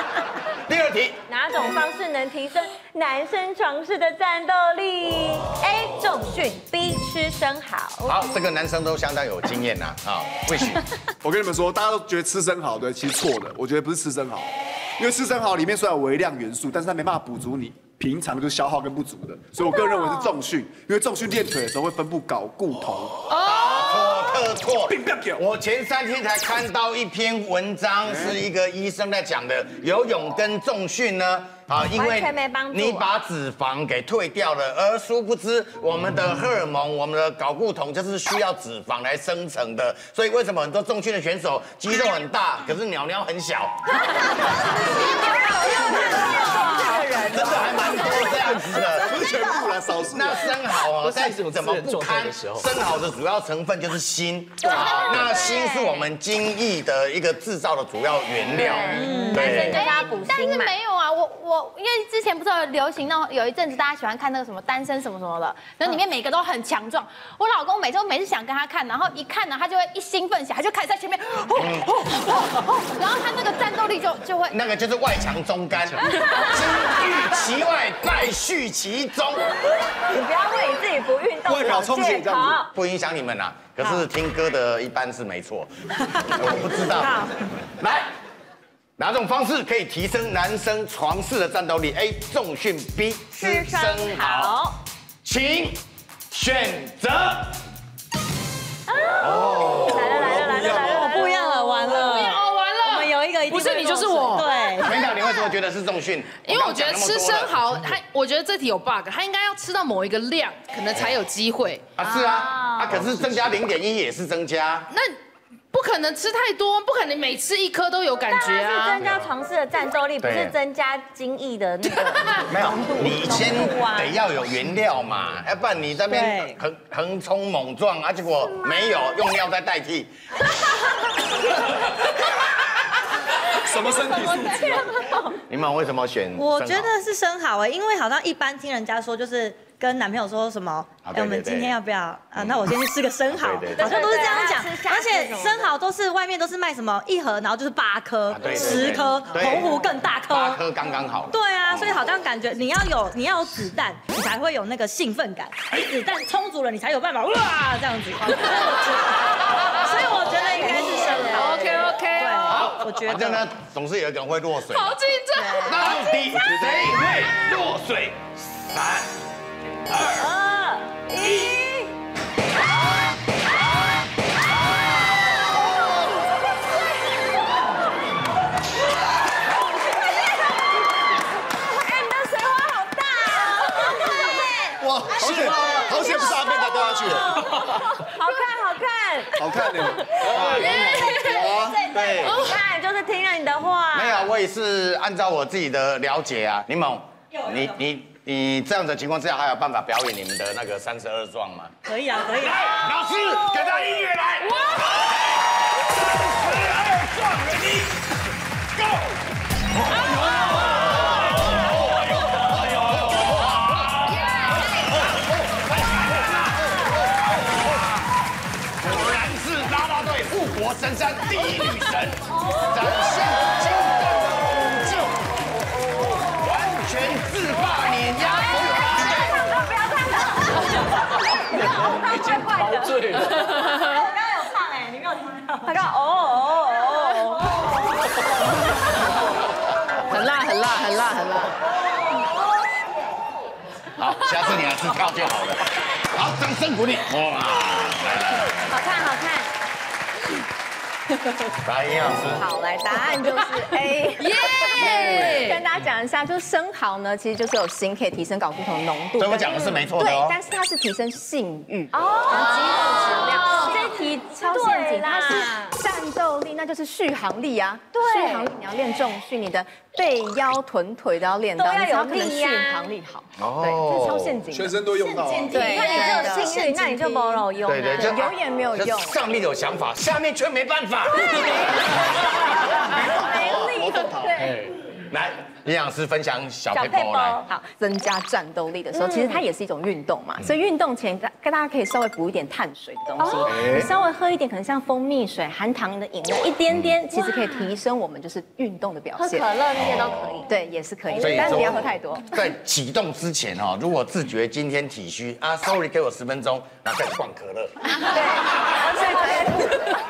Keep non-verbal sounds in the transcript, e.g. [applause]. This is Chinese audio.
[laughs] 第二题，哪种方式能提升男生床事的战斗力？A. 重训，B. 吃生蚝。好，这个男生都相当有经验呐，啊，魏许，[laughs] 我跟你们说，大家都觉得吃生蚝对，其实错的。我觉得不是吃生蚝，因为吃生蚝里面虽然有微量元素，但是它没办法补足你平常就是消耗跟不足的。所以我个人认为是重训，因为重训练腿的时候会分布睾固酮。错特错。我前三天才看到一篇文章，是一个医生在讲的，游泳跟重训呢。啊，因为你把脂肪给退掉了，而殊不知我们的荷尔蒙、我们的睾固酮就是需要脂肪来生成的，所以为什么很多重训的选手肌肉很大，可是鸟鸟很小？[laughs] 真的还蛮多。那生蚝哦，不是再怎么不堪，生蚝的主要成分就是锌。那锌是我们精益的一个制造的主要原料。男生就对但是。没有啊，我我因为之前不是有流行那种有一阵子大家喜欢看那个什么单身什么什么的，然后里面每个都很强壮。我老公每次每次想跟他看，然后一看呢，他就会一兴奋起来，他就开始在前面，然后他那个战斗力就就会。那个就是外强中干，金玉其外，败絮其中，你不要为你自己不运动外表找借充血这样子。不影响你们啦。可是听歌的一般是没错，我不知道。来，哪种方式可以提升男生床事的战斗力？A. 重训，B. 吃生蚝。请选择。哦你就是我对，美感，你为什么觉得是重训？因为我觉得吃生蚝，多了它我觉得这题有 bug，他应该要吃到某一个量，可能才有机会。啊，是啊，啊，可是增加零点一也是增加。那不可能吃太多，不可能每吃一颗都有感觉啊增。加尝试的战斗力，不是增加精益的那个 [laughs] 没有，你先得要有原料嘛，要不然你这边横横冲猛撞啊，结果没有用料在代替。[laughs] 什么身体素质啊？你们为什么选？我觉得是生蚝哎，因为好像一般听人家说就是。跟男朋友说什么？哎，我们今天要不要啊？那我先去吃个生蚝对对，好像都是这样讲。而且生蚝都是外面都是卖什么一盒，然后就是八颗十颗，对澎湖更大颗。八颗刚刚好。对啊，所以好像感觉你要有你要有子弹，你才会有那个兴奋感。你子弹充足了，你才有办法哇这样子。所以我觉得应该是生蚝。OK OK，对，好，我觉得反正呢，总是有一个人会落水。好紧张。到底谁会落水？三、二一。哎，你的水花好大哦！哇，好险，好险不是阿贝达掉下去了，好看，好看。好看呢。[laughs] 对。你看，就是听了你的话。没有，我也是按照我自己的了解啊。柠檬，你你你这样的情况之下，还有办法表演你们的那个三十二状吗？可以啊，可以啊。来，老师给他音乐来。三十二状，ready 国神山第一女神，展现精湛的武技，完全自霸碾压所有啦啦队。唱歌不要唱了，你好像怪怪的。醉了。我刚刚有唱哎，你没有听到？他刚哦哦哦哦。很辣，很辣，很辣，很辣。好，下次你还是跳就好了。好，掌声鼓励。哇，好看好看。白营养师。好，来答案就是 A。[laughs] 耶！[laughs] 跟大家讲一下，就是生蚝呢，其实就是有锌可以提升睾固酮浓度。所以我讲的是没错的哦，对但是它是提升性欲哦就是续航力啊。对续航力你要练重训，你的背腰臀腿都要练到，都要你才有可能续航力好。哦对，这是超陷阱的。全身都用到啊。对，那你就有幸运，那你就没有用啊。对对，就有也没有用上面有想法，下面却没办法。[laughs] 没力，对。来，营养师分享小配包来。好，增加战斗力的时候，其实它也是一种运动嘛。所以运动前，大大家可以稍微补一点碳水的东西，你稍微喝一点，可能像蜂蜜水、含糖的饮料一点点，其实可以提升我们就是运动的表现。喝可乐那些都可以。对，也是可以，但是不要喝太多。在启动之前哦，如果自觉今天体虚啊，sorry，给我十分钟，然后再灌可乐，[laughs]